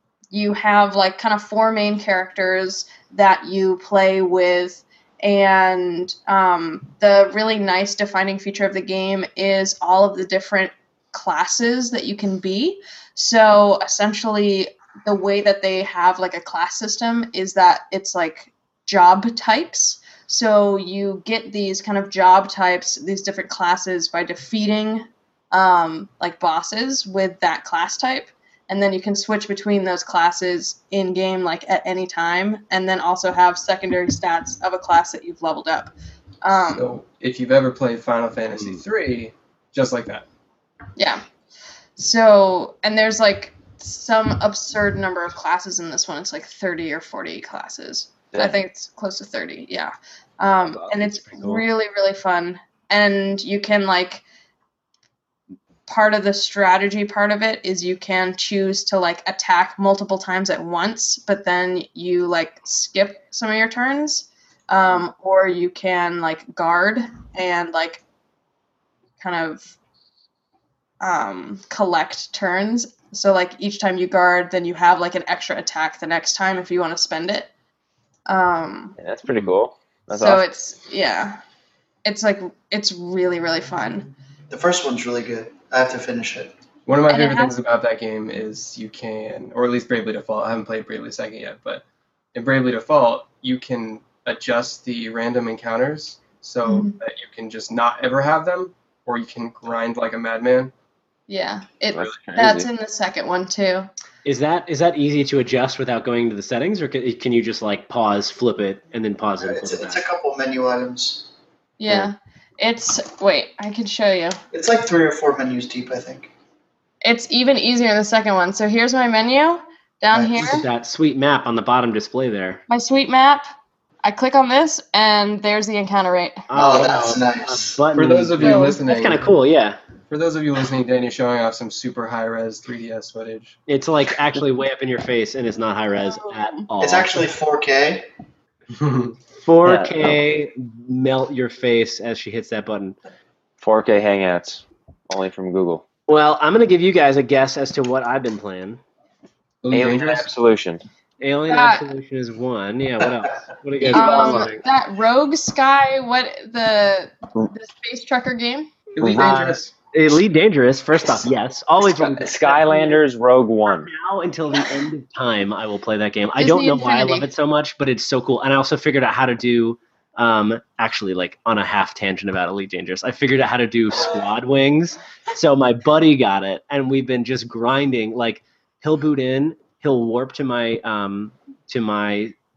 you have like kind of four main characters that you play with and um, the really nice defining feature of the game is all of the different classes that you can be so essentially the way that they have like a class system is that it's like job types. So you get these kind of job types, these different classes by defeating um, like bosses with that class type. And then you can switch between those classes in game like at any time, and then also have secondary stats of a class that you've leveled up. Um, So if you've ever played Final Fantasy Hmm. three, just like that. Yeah. So, and there's like some absurd number of classes in this one. It's like 30 or 40 classes. I Yeah. think it's close to 30. Yeah. Um, Wow, and it's pretty cool. really, really fun. And you can like, part of the strategy part of it is you can choose to like attack multiple times at once, but then you like skip some of your turns. Um, or you can like guard and like kind of um, collect turns. So like each time you guard, then you have like an extra attack the next time if you want to spend it. Um, Yeah, that's pretty cool. That's so awesome. it's yeah, it's like it's really really fun. The first one's really good. I have to finish it. One of my And it favorite has- things about that game is you can, or at least Bravely Default. I haven't played Bravely Second yet, but in Bravely Default, you can adjust the random encounters so Mhm. that you can just not ever have them, or you can grind like a madman. Yeah, it That's crazy. that's in the second one too. Is that is that easy to adjust without going to the settings, or can, can you just like pause, flip it, and then pause it? And It's, flip it it's a back? couple menu items. Yeah, it's wait, I can show you. It's like three or four menus deep, I think. It's even easier in the second one. So here's my menu down Nice. Look at here, that sweet map on the bottom display there. my sweet map. I click on this, and there's the encounter rate. Oh, wow. that's nice. A button. For those of you Yeah. listening, that's kind of cool. Yeah, For those of you listening, Danny's showing off some super high res 3DS footage. it's like actually way up in your face, and it's not high res Oh. at all. It's actually 4K. Wait, 4K melt your face as she hits that button. 4K Hangouts, only from Google. Well, I'm gonna give you guys a guess as to what I've been playing. Alien Absolution. Alien Ah. Absolution is one. Yeah. What else? What are you guys Um, playing? that Rogue Sky, what the Oh. the space trucker game? Elite Uh, Dangerous. Elite Dangerous. First off, yes. Always. what we- Skylanders Rogue From One. now until the end of time, I will play that game. I Disney don't know why I Infinity. love it so much, but it's so cool. And I also figured out how to do, um, actually, like on a half tangent about Elite Dangerous, I figured out how to do squad wings. So my buddy got it, and we've been just grinding. Like he'll boot in, he'll warp to my um to my